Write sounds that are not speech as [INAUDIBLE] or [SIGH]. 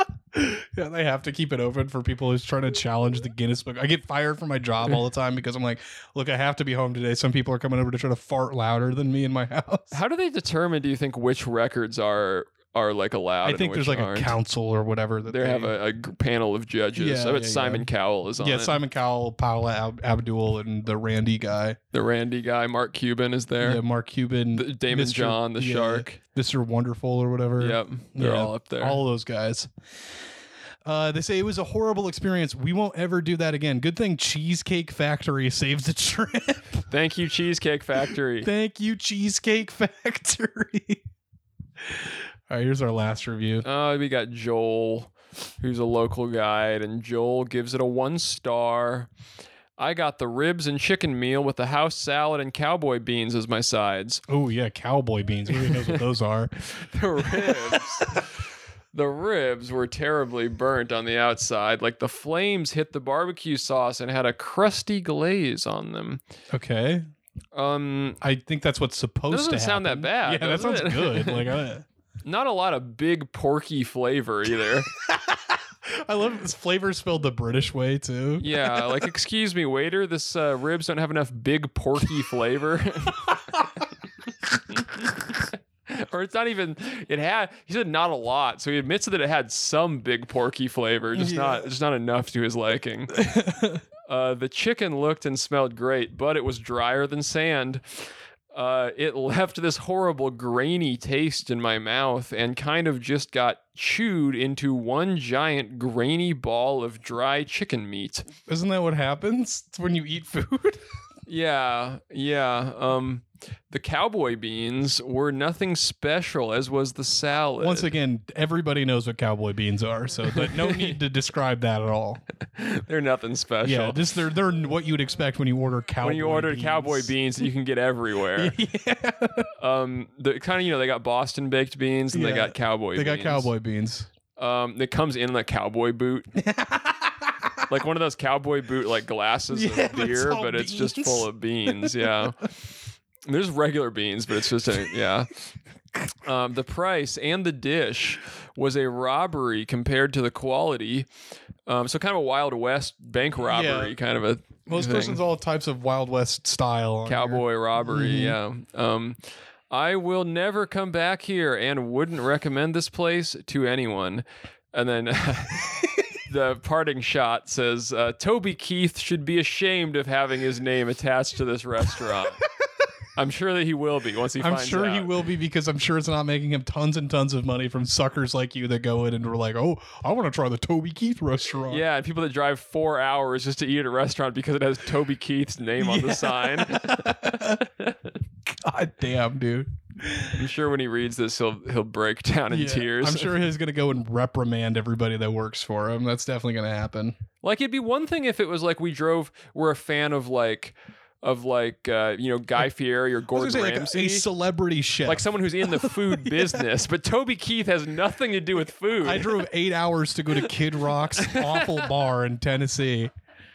[LAUGHS] Yeah, they have to keep it open for people who's trying to challenge the Guinness Book. I get fired from my job all the time because I'm like, look, I have to be home today. Some people are coming over to try to fart louder than me in my [LAUGHS] house. How do they determine? Do you think which records are are like allowed? I and think there's which like aren't? a council or whatever that They have a, a g- panel of judges. Yeah, I bet yeah, Simon Cowell is on yeah, it. Simon Cowell, Paula Ab- Abdul, and the Randy guy, the Randy guy, Mark Cuban is yeah, there. Mark Cuban, The, Damon Mr. John, the yeah, shark. Mister Wonderful, or whatever. Yep, they're Yeah. all up there. all those guys. Uh, they say it was a horrible experience. We won't ever do that again. Good thing Cheesecake Factory saved the [LAUGHS] trip. Thank you, Cheesecake [LAUGHS] Factory. Thank you, Cheesecake Factory. all right, here's our last review. Uh, we got Joel, who's a local guide, and Joel gives it a one star. I got the ribs and chicken meal with the house salad and cowboy beans as [LAUGHS] my sides. Oh yeah, cowboy beans. Everybody knows what those [LAUGHS] are. The ribs. [LAUGHS] The ribs were terribly burnt on the outside, like the flames hit the barbecue sauce and had a crusty glaze on them. Okay, Um, I think that's what's supposed Doesn't to sound happen. that bad, Yeah, that does sounds it? [LAUGHS] good. Like. I, not a lot of big porky flavor either. I love this flavor spelled the British way too. yeah, like excuse me, waiter, this uh, ribs don't have enough big porky flavor. [LAUGHS] or it's not even it had he said not a lot so he admits that it had some big porky flavor just Yeah. not just not enough to his liking uh, the chicken looked and smelled great but it was drier than sand uh, it left this horrible grainy taste in my mouth and kind of just got chewed into one giant grainy ball of dry chicken meat Isn't that what happens It's when you eat [LAUGHS] food? yeah, yeah. Um, the cowboy beans were nothing special, as was the salad. Once again, everybody knows what cowboy beans are, so but no need to describe that at all. [LAUGHS] they're nothing special. Yeah, just they're they're what you'd expect when you order cowboy. when you ordered beans. cowboy [LAUGHS] beans, that you can get everywhere. yeah, Um, the kind of you know they got Boston baked beans and Yeah, they got cowboy. they got beans. cowboy beans. Um, it comes in a [LAUGHS] cowboy boot, like one of those cowboy boot like glasses Yeah, of but it's beer, all but it's just full beans. [LAUGHS] of beans. Yeah, there's regular beans, but it's just a yeah. Um, the price and the dish was a robbery compared to the quality. Um, so kind of a Wild West bank robbery, Yeah. kind of a Most thing. persons all types of Wild West style on Mm-hmm. here. cowboy robbery. Yeah. Um, I will never come back here and wouldn't recommend this place to anyone. And then [LAUGHS] the parting shot says, uh, Toby Keith should be ashamed of having his name attached to [LAUGHS] this restaurant. I'm sure that he will be once he I'm finds out. sure he will be because I'm sure it's not making him tons and tons of money from suckers like you that go in and are like, oh, I want to try the Toby Keith restaurant. [LAUGHS] Yeah, and people that drive four hours just to eat at a restaurant because it has Toby Keith's name [LAUGHS] on Yeah. the sign. God Ah, damn, dude. I'm sure when he reads this, he'll he'll break down in Yeah, tears. I'm sure he's going to go and reprimand everybody that works for him. That's definitely going to happen. Like it'd be one thing if it was like we drove. We're a fan of like, of like uh, you know Guy Fieri [LAUGHS] or I Gordon was gonna say, like, Ramsay, a celebrity chef. like someone who's in [LAUGHS] the food business. But Toby Keith has nothing to do with food. I [LAUGHS] drove eight hours to go to Kid Rock's awful bar in Tennessee.